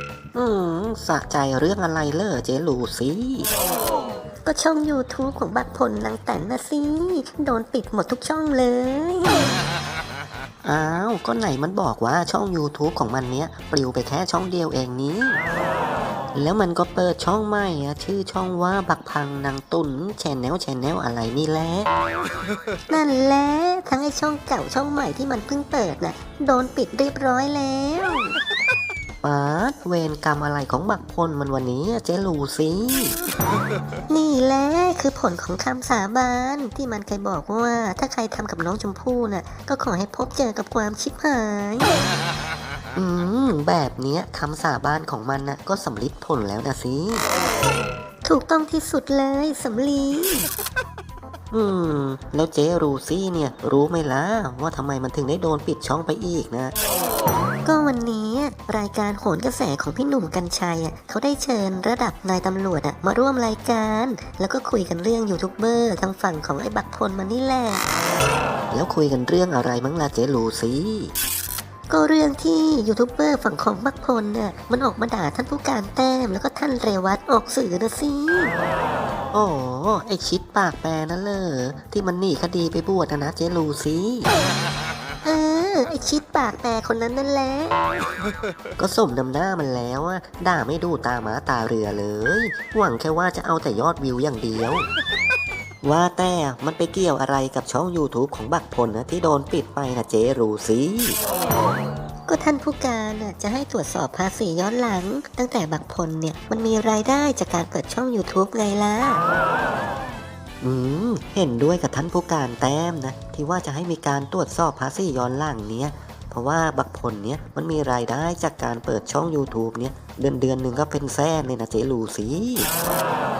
อืมสะใจเรื่องอะไรเลอเจลูซี่ ก็ช่อง YouTube ของบักพลนางแต่นนะสิ โดนปิดหมดทุกช่องเลย อ้าว ก็ไหนมันบอกว่าช่อง YouTube ของมันเนี้ย ปลิวไปแค่ช่องเดียวเองนี้ แล้วมันก็เปิดช่องใหม่อะชื่อช่องว่าบักพังนางตุนแชนแนลแชนแนลอะไรนี่แหละ นั่นแหละทั้งไอช่องเก่าช่องใหม่ที่มันเพิ่งเปิดน่ะโดนปิดเรียบร้อยแล้วป๊าดเวรกรรมอะไรของบักพลมันวันนี้อะเจลูซี่นี่แหละคือผลของคำสาบานที่มันเคยบอกว่าถ้าใครทำกับน้องชมพู่น่ะ ก็ขอให้พบเจอกับความชิบหาย อืม แบบเนี้ยคำสาบานของมันน่ะก็สำลิดผลแล้วนะสิ ถูกต้องที่สุดเลยสำลี อืม แล้วเจรูซี่เนี่ย รู้ไหมล่ะ ว่าทำไมมันถึงได้โดนปิดช่องไปอีกนะ ก็วันนี้รายการโหนกระแสของพี่หนุ่มกัญชัยอะเขาได้เชิญระดับนายตำรวจอะมาร่วมรายการ แล้วก็คุยกันเรื่องยูทูบเบอร์ทางฝั่งของไอ้บักพลมานี่แหละ แล้วคุยกันเรื่องอะไรมั้งล่ะเจลูซี่ ก็เรื่องที่ยูทูบเบอร์ฝั่งของบักพลน่ะมันออกมาด่าท่านผู้การแต้มแล้วก็ท่านเรวัตออกสื่อนะสิอ๋อไอชิดปากแปรนั่นเลยที่มันหนีคดีไปบวชนะนะเจลูซี่เออไอชิดปากแตกคนนั้นนั่นแหละ ก็สมนำหน้ามันแล้วอะด่าไม่ดูตาหมาตาเรือเลย หวังแค่ว่าจะเอาแต่ยอดวิวอย่างเดียว ว่าแต่มันไปเกี่ยวอะไรกับช่อง YouTube ของบักพลนะที่โดนปิดไปนะเจรูซี่ก็ท่านผู้การน่ะจะให้ตรวจสอบภาษีย้อนหลัง ตั้งแต่บักพลเนี่ยมันมีรายได้จากการเปิดช่อง YouTube ไงล่ะ อืม เห็นด้วยกับท่านผู้การแต้มนะ ที่ว่าจะให้มีการตรวจสอบภาษีย้อนหลังเนี้ยเพราะว่าบักพลเนี้ยมันมีรายได้จากการเปิดช่อง YouTube เนี้ยเดือนเดือนหนึ่งก็เป็นแสนเลยนะเจลูซี่